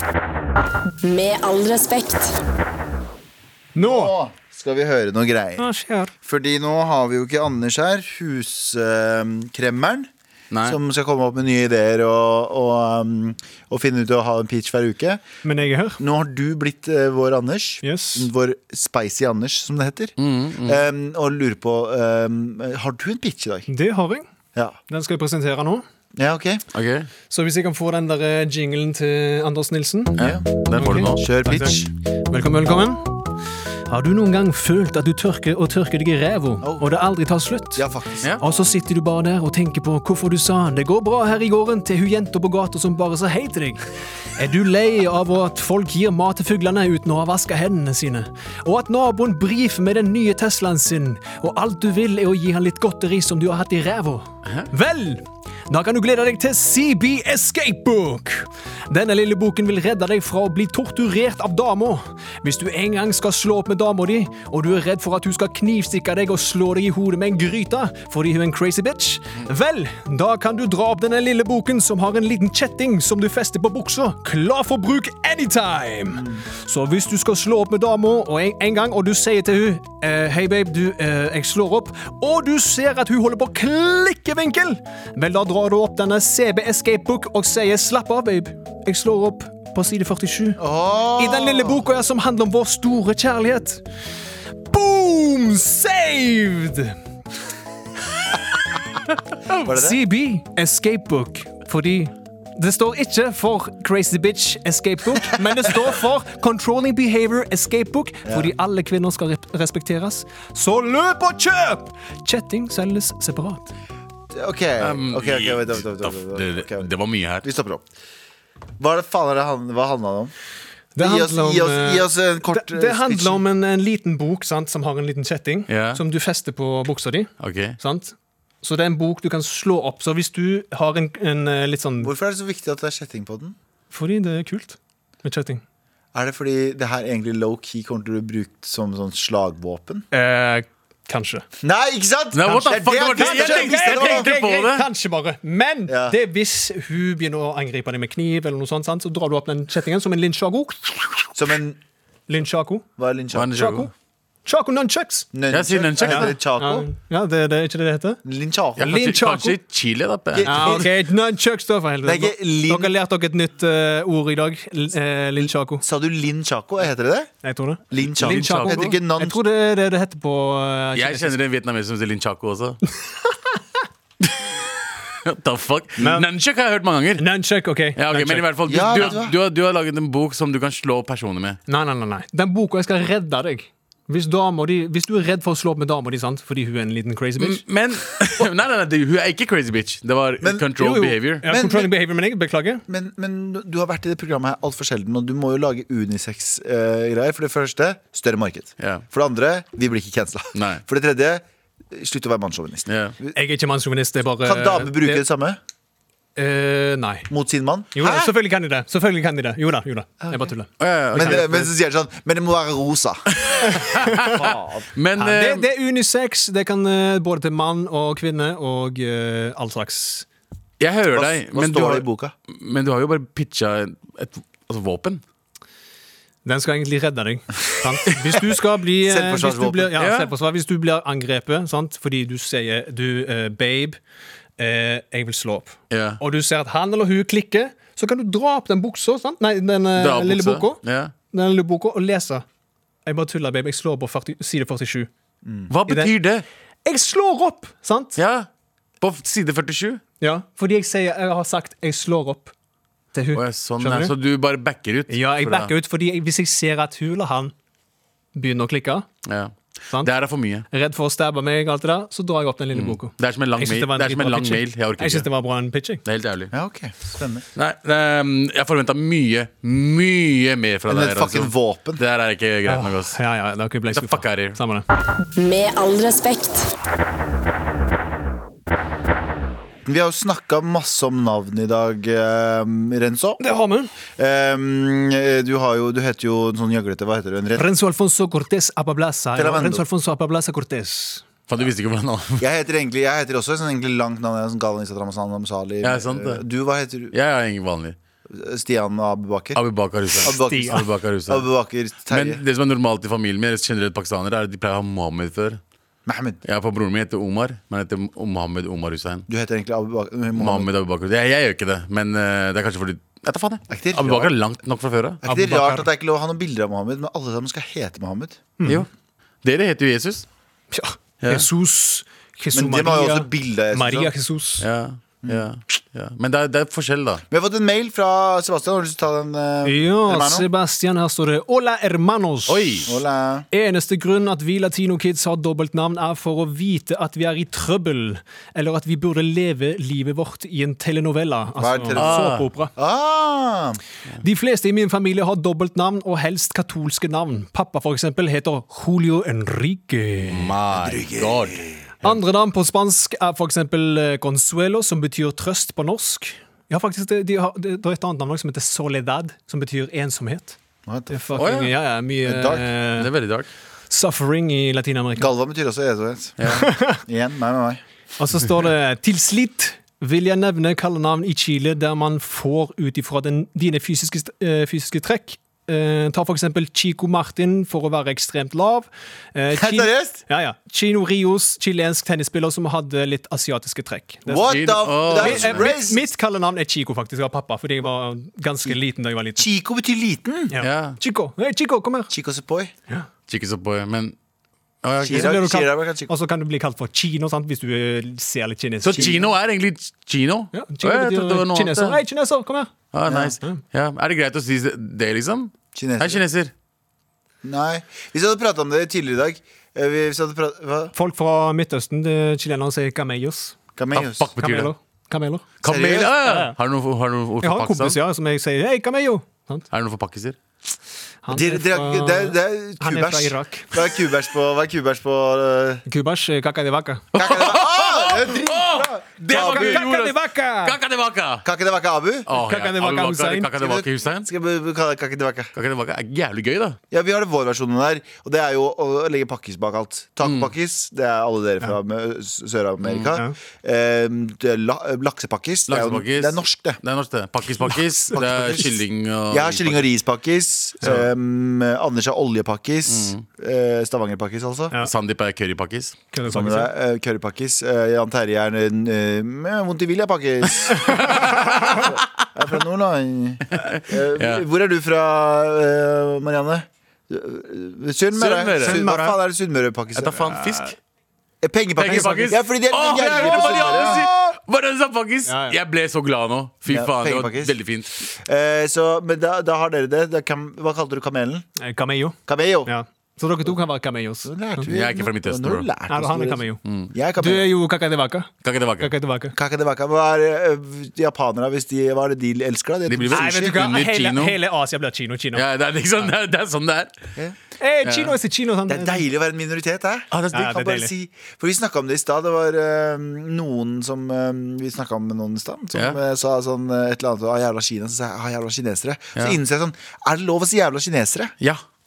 Med all respekt. Nå! Nå skal vi høre noe greier. Hva skjer? Fordi nå har vi jo ikke Anders her, huskremmeren. Nei. Som skal komme opp med nye ideer og, og, um, og finne ut å ha en peach hver uke. Men jeg er her. Nå har du blitt eh, vår Anders. Yes. Vår spicy Anders, som det heter. Um, og lurer på um, Har du en pitch i dag? Det har jeg. Ja. Den skal jeg presentere nå. ja, OK. Ok, Så hvis jeg kan få den der eh, jinglen til Anders Nilsen Ja. Den får Ok. du nå. Kjør pitch. Velkommen, velkommen Har du noen gang følt at du tørker og tørker deg i revo Oh. Og det aldri tar slutt? Ja, faktisk. Ja. Og så sitter du bare der og tenker på hvorfor du sa Det går bra her i gården til hun jenta på gata som bare sa hei til deg Er du lei av at folk gir mat til fuglene uten å ha vasket hendene sine? Og at naboen brifer med den nye Teslaen sin Og alt du vil er å gi han litt godteri som du har hatt i revo Vel, da kan du glede deg til CB Escape Book. Denne lille boken vil redde deg fra å bli torturert av dama. Hvis du en gang skal slå opp med dama di, og du er redd for at hun skal knivstikke deg og slå deg i hodet med en gryte fordi hun er en crazy bitch, vel, da kan du dra opp denne lille boken som har en liten kjetting som du fester på buksa, klar for bruk anytime. Så hvis du skal slå opp med dama og en, en gang, og du sier til hun eh, Hei, babe, du, eh, jeg slår opp, og du ser at hun holder på å klikkevinkel, vel, da drar du opp denne CB Escape Book og sier slapp av, babe, jeg slår opp på side 47. I den lille boka ja, som handler om vår store kjærlighet. Boom! Saved! Var det det? CB Escape Book. Fordi Det står ikke for Crazy Bitch Escape Book, men det står for Controlling Behavior Escape Book, fordi alle kvinner skal rep- respekteres. Så løp og kjøp! Kjetting selges separat. Ok, ok, ok, vent, vent, vent, vent, Um, Det, vent, det, ok. det var mye her. Vi stopper opp. Hva er det faen er det han, hva handla det om? Det Gi oss, handler om, gi oss, eh, gi oss en kort Det, det eh, handler speech. om en, en liten bok sant, som har en liten kjetting, Ja. som du fester på buksa di. Ok Sant? Så det er en bok du kan slå opp. Så hvis du har en, en eh, litt sånn Hvorfor er det så viktig at det er kjetting på den? Fordi det er kult med kjetting. Er det fordi det her egentlig low-key kommer til å bli brukt som sånn slagvåpen? Eh, kanskje. Nei, ikke sant? Nei, what the Kanskje. fuck, det var er det jeg kanskje- tenkte, jeg tenkte. på det. Kanskje bare. Men Ja. det er hvis hun begynner å angripe deg med kniv, eller noe sånt, sant? så drar du opp den kjettingen som en linsjago. Som en Linsjago. Hva er Linchaco? Hva er Linchaco? Chaco. Chaco nunchucks. Jeg sier nunchuck, Heter ja. det Chaco? Ja, det, det er ikke det det heter? Linchaco? ja, kanskje, Linchaco. kanskje i Chile, da. pe- Ja. Ja, ok, Nunchucks, da, for helvete. Det er ikke lin- Dere har lært dere et nytt eh, ord i dag. L- eh, Linsjago. Sa du Linchaco? Heter det det? Jeg tror det. Linchaco. Linchaco. Heter ikke Jeg nan... tror det er det det heter på eh, Jeg kinesisk. kjenner en vietnameser som heter Linchaco også. What the fuck? Men- Nunchuck har jeg hørt mange ganger. Nunchuck, OK. Ja, ok, men i Nunchuck. hvert fall, du, Ja, du, vet du hva? du, har, du har laget en bok som du kan slå personer med. Nei, nei, nei, nei. Den boka jeg skal redde deg. Hvis, damer de, hvis du er redd for å slå opp med dama di sant? fordi hun er en liten crazy bitch Men Nei, nei, nei, det- hun er ikke crazy bitch. Det var Men- control Jo, jo. behavior. Ja, Mm. Men- controlling behavior, men jeg beklager. Men, men du har vært i det programmet her altfor sjelden, og du må jo lage unisex-greier. for det første, større marked. Ja. For det andre, vi blir ikke cancela. Nei. For det tredje, slutt å være mannssjåvinist. Ja. Jeg er ikke mannssjåvinist. det er bare- Kan damer bruke det, det- samme Eh, nei. mot sin mann? Jo, da, selvfølgelig kan de det. Selvfølgelig kan de det. Jo da, jo da. Jeg bare tuller. Ja, ja, ok. Men, det- men så sier de sånn Men det må være rosa. Men, Ja, eh, det, det er unisex. Det kan eh, både til mann og kvinne og eh, all slags. jeg hører Hva, deg, hva men du, står det har, i boka? men du har jo bare pitcha et, et altså, våpen. Den skal egentlig redde deg. Sant? Hvis du skal bli eh, hvis du Selvforsvarsvåpen. blir, ja, Ja. selvforsvar, hvis du blir angrepet sant? fordi du sier du, eh, 'Babe, eh, jeg vil slå opp', Ja. og du ser at han eller hun klikker, så kan du dra opp den buksa, sant? Nei, den eh, Dra opp lille buksa. boka, Ja. den lille boka og lese. Jeg bare tuller, babe. Jeg slår på 40, side 47. Mm. Hva I det- betyr det? Jeg slår opp! Sant? Ja. På side 47? Ja, fordi jeg, sier, jeg har sagt 'jeg slår opp' til hun. Å, ja, sånn, ja, Skjønner du? så du bare backer ut? Ja, jeg backer ut, fordi jeg, hvis jeg ser at hun eller han begynner å klikke, Ja. Sant? Det her er for mye. redd for å stabbe meg, alt det der, så drar jeg opp den lille boka. Mm. Det er som en lang Jeg synes mail. det var en Det er som en dritbra lang pitching. mail. Jeg orker Jeg synes ikke. det var bra en pitching. Det er helt ærlig. Ja, ok, spennende Nei, ehm, jeg forventa mye, mye mer fra Men deg. et fucking Ranzo. våpen. Det her er ikke greit nok, ass. Ja, ja, det er ikke ble Oh The skuffet. fuck out of here. Samme det. Med all respekt. Vi har jo snakka masse om navn i dag, eh, Renzo. Det har vi. Ehm, du, har jo, du heter jo en sånn gjøglete Hva heter du? En ren... Renzo Alfonso Cortés Apablasa. Ja. Telavando. Renzo Alfonso Apablasa Cortés. Faen, du visste ikke hvordan han Jeg heter egentlig Jeg heter også et sånn egentlig langt navn. jeg er Sånn Galvan Isat Ramazan Amsali. Ja, sant det. Eh, Du, hva heter du? Jeg er ingen vanlig. Stian Abubaker? Abubakar Hussein. Abubakar. Stian. Abubakar Hussein. Abubaker Terje. Men det som er normalt i familien min, generelt pakistanere, er at de pleier å ha Mohammed før. Mehmed. Jeg på Broren min heter Omar, men han heter Mohammed Omar Hussein. Du heter egentlig Abubakar eh, Mohammed. Mohammed Abubakar Hussein. Jeg, jeg gjør ikke det, men eh, det er kanskje fordi Jeg tar faen, Er jeg. ikke det Abubakar er langt nok fra før av. Er ikke det Abubakar. rart at det er ikke lov å ha noen bilder av Mohammed, men alle sammen skal hete Mohammed? Jo. Dere heter jo Jesus. Ja. Ja. Jesus. Jesus Men de har jo Maria. også bilder. jeg synes sånn. Maria også. Jesus. Ja, ja, ja. Men det er, det er forskjell, da. Vi har fått en mail fra Sebastian. Har du lyst til å ta den? eh, Ja, Hermano? Sebastian, her står det 'Hola hermanos'. Oi! Hola. Eneste grunn at vi latinokids har dobbeltnavn, er for å vite at vi er i trøbbel, eller at vi burde leve livet vårt i en telenovella. Hva er Altså tele- Ah. såpeopera. Ah, De fleste i min familie har dobbeltnavn, og helst katolske navn. Pappa, for eksempel, heter Julio Enrique. My god. Andre navn på spansk er for eksempel eh, Consuelo, som betyr trøst på norsk. Ja, faktisk, det, de har, det, det er et annet navn også som heter Soledad, som betyr ensomhet. what the Det er f- fucking, Å, ja. ja. ja, mye Det er dark. eh, Det er veldig dark. suffering i Latin-Amerika. Galvan betyr også ensomhet. Igjen, meg med meg. Og så står det 'til slitt'. Vil jeg nevne kallenavn i Chile der man får ut ifra den- dine fysiske, st- eh, fysiske trekk? Eh, ta for eksempel Chico Martin for å være ekstremt lav. Eh, Helt Chi- seriøst? Ja, ja. Chino Rios, chilensk tennisspiller som hadde litt asiatiske trekk. Det er- What the f... Åh. That's Eh, mitt, racist. mitt kallenavn er Chico, faktisk, av pappa, fordi jeg var ganske liten da jeg var liten. Chico betyr liten. Ja. Chico, hey, Chico kom her! Chico Sepoy. Chickens up boy. Men Ja, Chirag- ja, Så blir du kalt- Chirag var kanskje- Og så kan du bli kalt for kino, sant? hvis du eh, ser litt kinesisk Så kino er egentlig kino? Ja, Å, kino jeg trodde det var betyr noe kineser. Hei, annet. kineser, kom her! Ah, nice. ja. Er det greit å si det, liksom? Kineser. Hei, kineser. Nei. Hvis jeg hadde prata om det tidligere i dag eh, vi- Hvis jeg hadde pratet, hva? Folk fra Midtøsten, det- chilenere, sier camellos. Hva Cameos. fuck betyr det? Kameler. Kameler. Kamel, Seriøst? ja, ja. Har du noe for, har du noe ord Jeg har for en kompis Pakistan? ja, som jeg sier 'hei, camello'. Sant? Er det noe for pakkiser? Han Det, det, er, det, er, det er Han er fra kubæsj. Irak. Hva er kubæsj på, hva er kubæsj på eh, Kubasj, kakadiwaka. kaka de- Ah, det er drit- Det var gøy, Jonas! Kakadiwaka! Kakadevaka! Kaka de waka abu? Oh, ja. Kakadevaka Abu Bakar, Hussein. Kakadevaka Hussein. Skal vi vi kalle det kaka de waka? Kakadevaka er jævlig gøy, da. Ja, vi har det vår versjon der, og det er jo å legge pakkis bak alt. Tacopakkis, Mm. det er alle dere fra Mø- S- Sør-Amerika. Eh, det er la- laksepakkis. Det er, jo, Laksepakkis. det er norsk, det. Det er norsk, det. Pakkis, pakkis. Det er pakkis. kylling og Jeg har kylling og rispakkis. Um, Anders har oljepakkis. Mm. eh, Stavangerpakkis, altså. Ja. Sandeep er currypakkis. Sammen med deg, eh, Currypakkis. Eh, Jan Terje er en eh, med vondt i vilja-pakkis. jeg er fra Nordland. Eh, Ja. Hvor er du fra, eh, Marianne? Eh, Sunnmøre. Sunnmøre. Sunn- Hva faen er det Sunnmøre-pakkis? Jeg tar faen fisk. Eh, Pengepakkis. Pengepakkis. Ja, fordi de er Åh, de er jeg gjerrige på var Marianne Sunnmøre. sin- Marianne sa pakkis! Ja, ja. Jeg ble så glad nå. Fy Ja, faen, det var pengepakkis. veldig fint. Eh, Så, men da, da har dere det. Da kan, hva kalte du kamelen? Eh, Camello. Cameo. Ja. Så dere to kan være camellos. Lærte vi- Jeg er ikke fra Midtøsten, Nå har du bro. Mm. lært Nei, oss han er noe. camello. Jeg er Du kamel. er jo kakadiwaka. Kakadevaka. Kakadiwaka. Kakadevaka. Hva er eh, japanere, hvis de, hva er det de elsker, da? De blir vel Nei, vet du sushi hva? under Hele, kino. hele Asia blir kino. kino. Ja, det er liksom det er, det er sånn det er. Eh, kino er sitt kino, sant? Det er deilig å være en minoritet, hæ? Ah, det er- Vi Ja, kan det bare er deilig. si, for vi snakka om det i stad. Det var eh, noen som eh, Vi snakka med noen i stad som Ja. eh, sa sånn eh, et eller annet ah, 'jævla Kina', så sa jeg ah, 'jævla kinesere'. Ja. Så innser jeg sånn Er det lov å si 'jævla kinesere'? Ja.